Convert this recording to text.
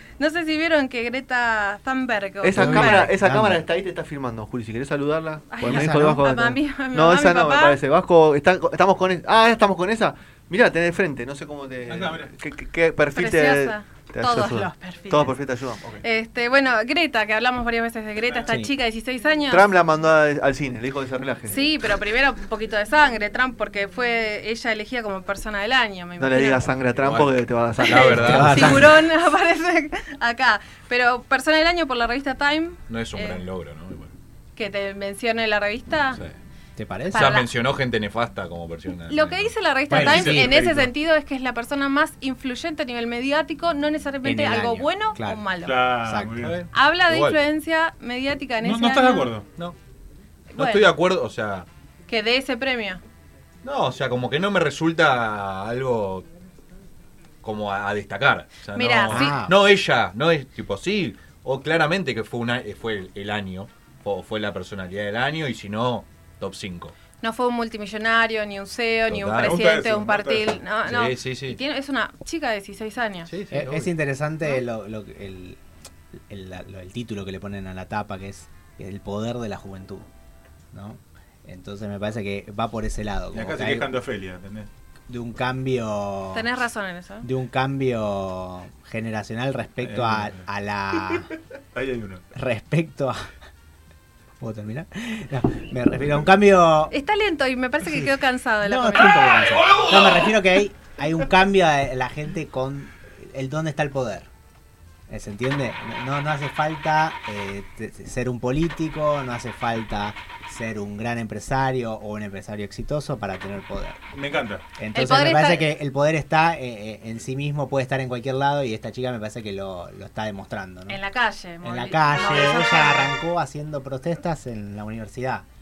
No sé si vieron que Greta Thunberg... o Esa Lo Thunberg- veo. cámara, esa Anda. cámara está ahí, te está filmando, Juli. Si querés saludarla, Ay, porque esa me dijo el no. Vasco. A mami, a mi no, mamá, esa mi no, me papá. parece. Vasco, está- estamos con. e- Ah, estamos con esa. Mirá, tenés de frente, no sé cómo te. Anda, mirá. qué, qué- qué perfil te- Preciosa. te. Todos ayuda. los perfiles. Todos perfil te ayudan. ok. Este, bueno, Greta, que hablamos varias veces de Greta, esta Ah, Sí. chica de 16 años. Trump la mandó a- al cine, le dijo que se relaje. Sí, pero primero un poquito de sangre, Trump, porque fue ella elegida como persona del año. Me No le imagino. digas sangre a Trump Igual. porque te va a dar sangre. La Te verdad, vas. Tiburón aparece acá. Pero persona del año por la revista Time, no es un Eh. gran logro, ¿no? Igual, que te mencione la revista. no sé. ¿Te O parece? sea, Para la- mencionó gente nefasta como persona. Lo que dice la revista Bueno, Time sí, en mérito. ese sentido es que es la persona más influyente a nivel mediático, no necesariamente En el algo año, bueno claro. o malo. Claro, Exacto. muy bien. Habla de Igual. influencia mediática en No, ese no estás de año, acuerdo. No, no Bueno. estoy de acuerdo, o sea, Que de ese premio. no, o sea, como que no me resulta algo como a, a destacar. O sea, Mirá, no, Ah. sí. Ah. no ella, no es tipo sí, o claramente que fue una fue el, el año o fue la personalidad del año y si no top 5. No fue un multimillonario, ni un CEO, ni un Total. Me gusta presidente de eso, un me gusta partido. eso. No, no. Sí, sí, sí. Y tiene- es una chica de 16 años. Sí, sí, Eh, Es obvio. Ah. interesante lo, lo que- el, el- la- lo- el título que le ponen a la tapa, que es el poder de la juventud, ¿no? Entonces me parece que va por ese Oh, lado, Y como acá que se hay quejan de Ofelia, ¿entendés? de un cambio, Tenés razón en eso. ¿eh? de un cambio generacional respecto Eh. a, a la, Ahí hay uno. respecto a, ¿puedo terminar? No, me refiero a un cambio Está lento y me parece que quedó cansado de la No, comida. estoy un poco cansado. No, me refiero que hay, hay un cambio de la gente con el dónde está el poder. Eh, ¿Se entiende? No, no hace falta eh, te- ser un político, no hace falta ser un gran empresario o un empresario exitoso para tener poder. Me encanta. Entonces poder me parece está- que el poder está eh, eh, en sí mismo, puede estar en cualquier lado y esta chica me parece que lo, lo está demostrando. ¿no? En la calle. En la movili- calle, movilizando. ella arrancó haciendo protestas en la universidad.